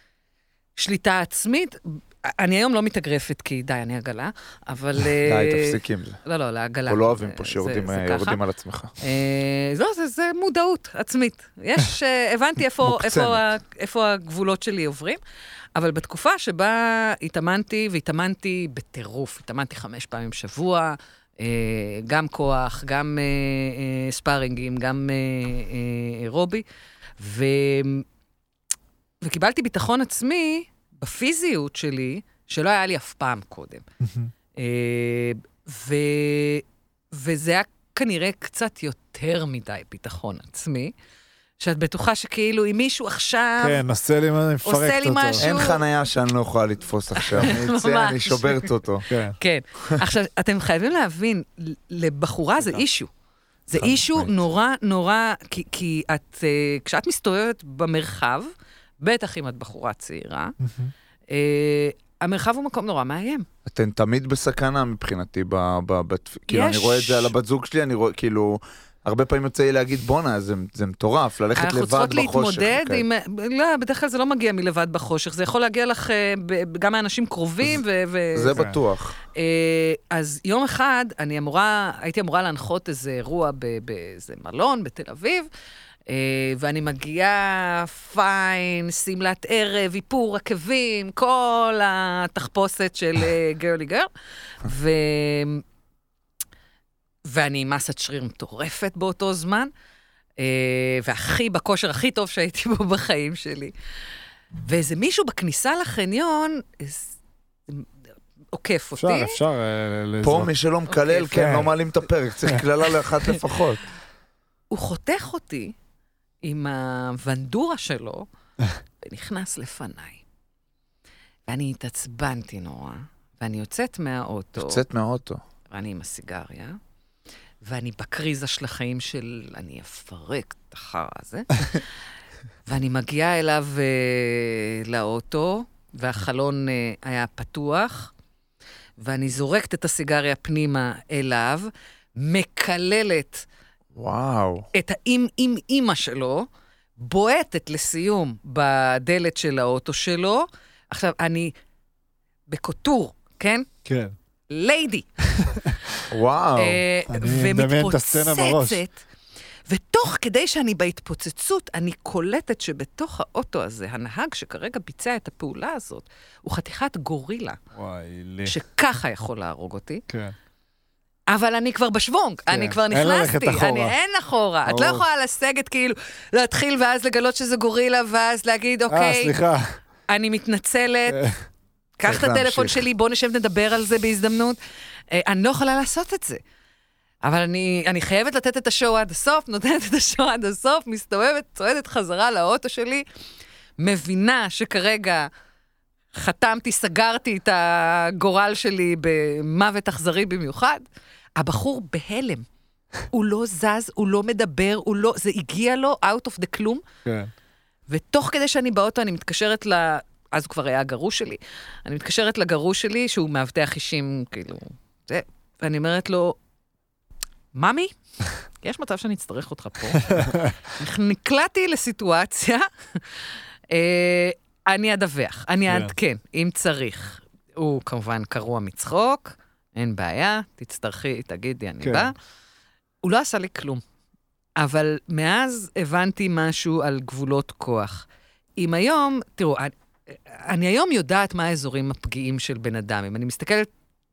שליטה עצמית, אני היום לא מתאגרפת כי די, אני עגלה, אבל... די, תפסיק עם זה. לא, לא, לעגלה. אנחנו לא אוהבים פה שיורדים. על עצמך. לא, זה, זה מודעות עצמית. יש, הבנתי איפה הגבולות שלי עוברים, אבל בתקופה שבה התאמנתי, והתאמנתי בטירוף, התאמנתי חמש פעמים בשבוע, אה, גם כוח, גם אה, אה, ספארינגים, גם אירובי, וקיבלתי ביטחון עצמי בפיזיות שלי, שלא היה לי אף פעם קודם. ו... וזה היה כנראה קצת יותר מדי ביטחון עצמי, שאת בטוחה שכאילו אם מישהו עכשיו... כן, עושה לי מה, אני מפרקת אותו. עושה לי משהו. אין חנייה שאני לא יכולה לתפוס עכשיו. אני אצא, אני. שוברת אותו. כן. כן. עכשיו, אתם חייבים להבין, לבחורה זה אישו. זה אישו. נורא נורא, כי, כי את, אה, כשאת מסתובבת במרחב, בטח אם את בחורה צעירה, אה, המרחב הוא מקום נורא מאיים. אתן תמיד בסכנה מבחינתי, ב, ב, ב, כאילו, אני רואה את זה על הבת זוג שלי, אני רואה, כאילו, הרבה פעמים יוצא לי להגיד, בואנה, זה, זה מטורף, ללכת אנחנו לבד צריכות בחושך. להתמודד כן. עם... לא, בדרך כלל זה לא מגיע מלבד בחושך, זה יכול להגיע לך אה, גם מאנשים קרובים ו... ו- זה כן. בטוח. אה, אז יום אחד אני אמורה, הייתי אמורה להנחות איזה אירוע באיזה מלון בתל אביב, אה, ואני מגיעה פיין, שמלת ערב, איפור עקבים, כל התחפושת של גרלי גרל, ו... ואני עם מסת שריר מטורפת באותו זמן, אה, והכי בכושר הכי טוב שהייתי בו בחיים שלי. ואיזה מישהו בכניסה לחניון עוקף אותי. אפשר, אפשר אה, פה. מי שלא מקלל, אוקיי, כן, כן. לא מעלים את הפרק, צריך קללה לאחת לפחות. הוא חותך אותי עם הוונדורה שלו, ונכנס לפניי. ואני התעצבנתי נורא, ואני יוצאת מהאוטו, יוצאת מהאוטו. ואני עם הסיגריה, ואני בקריזה של החיים של אני אפרק את החרא הזה, ואני מגיעה אליו אה, לאוטו, והחלון אה, היה פתוח, ואני זורקת את הסיגריה פנימה אליו, מקללת וואו. את האם-אם-אימא שלו, בועטת לסיום בדלת של האוטו שלו. עכשיו, אני בקוטור, כן? כן. ליידי. וואו. אה, אני מדמיין את הסצנה בראש. ותוך כדי שאני בהתפוצצות, אני קולטת שבתוך האוטו הזה, הנהג שכרגע ביצע את הפעולה הזאת, הוא חתיכת גורילה, וואי, לי. שככה יכול להרוג אותי. כן. אבל אני כבר בשוונג, כן. אני כבר אין נכנסתי. ללכת אחורה. אני, אין אחורה. את לא ברור. יכולה לסגת כאילו, להתחיל ואז לגלות שזה גורילה, ואז להגיד, אה, אוקיי, סליחה. אני מתנצלת, אה, קח את הטלפון. שלי, בוא נשב נדבר על זה בהזדמנות. אה, אני לא יכולה לעשות את זה. אבל אני, אני חייבת לתת את השואו עד הסוף, נותנת את השואו עד הסוף, מסתובבת, צועדת חזרה לאוטו שלי, מבינה שכרגע חתמתי, סגרתי את הגורל שלי במוות אכזרי במיוחד. הבחור בהלם. הוא לא זז, הוא לא מדבר, הוא לא... זה הגיע לו out of the כלום. כן. ותוך כדי שאני באוטו, אני מתקשרת ל... אז הוא כבר היה הגרוש שלי. אני מתקשרת לגרוש שלי, שהוא מאבטח אישים, כאילו, זה, ואני אומרת לו, ממי, יש מצב שאני אצטרך אותך פה. נקלעתי לסיטואציה, אה, אני אדווח, אני כן. אעדכן, אם צריך. הוא כמובן קרוע מצחוק, אין בעיה, תצטרכי, תגידי, אני כן. בא. הוא לא עשה לי כלום. אבל מאז הבנתי משהו על גבולות כוח. אם היום, תראו, אני, אני היום יודעת מה האזורים הפגיעים של בן אדם. אם אני מסתכלת,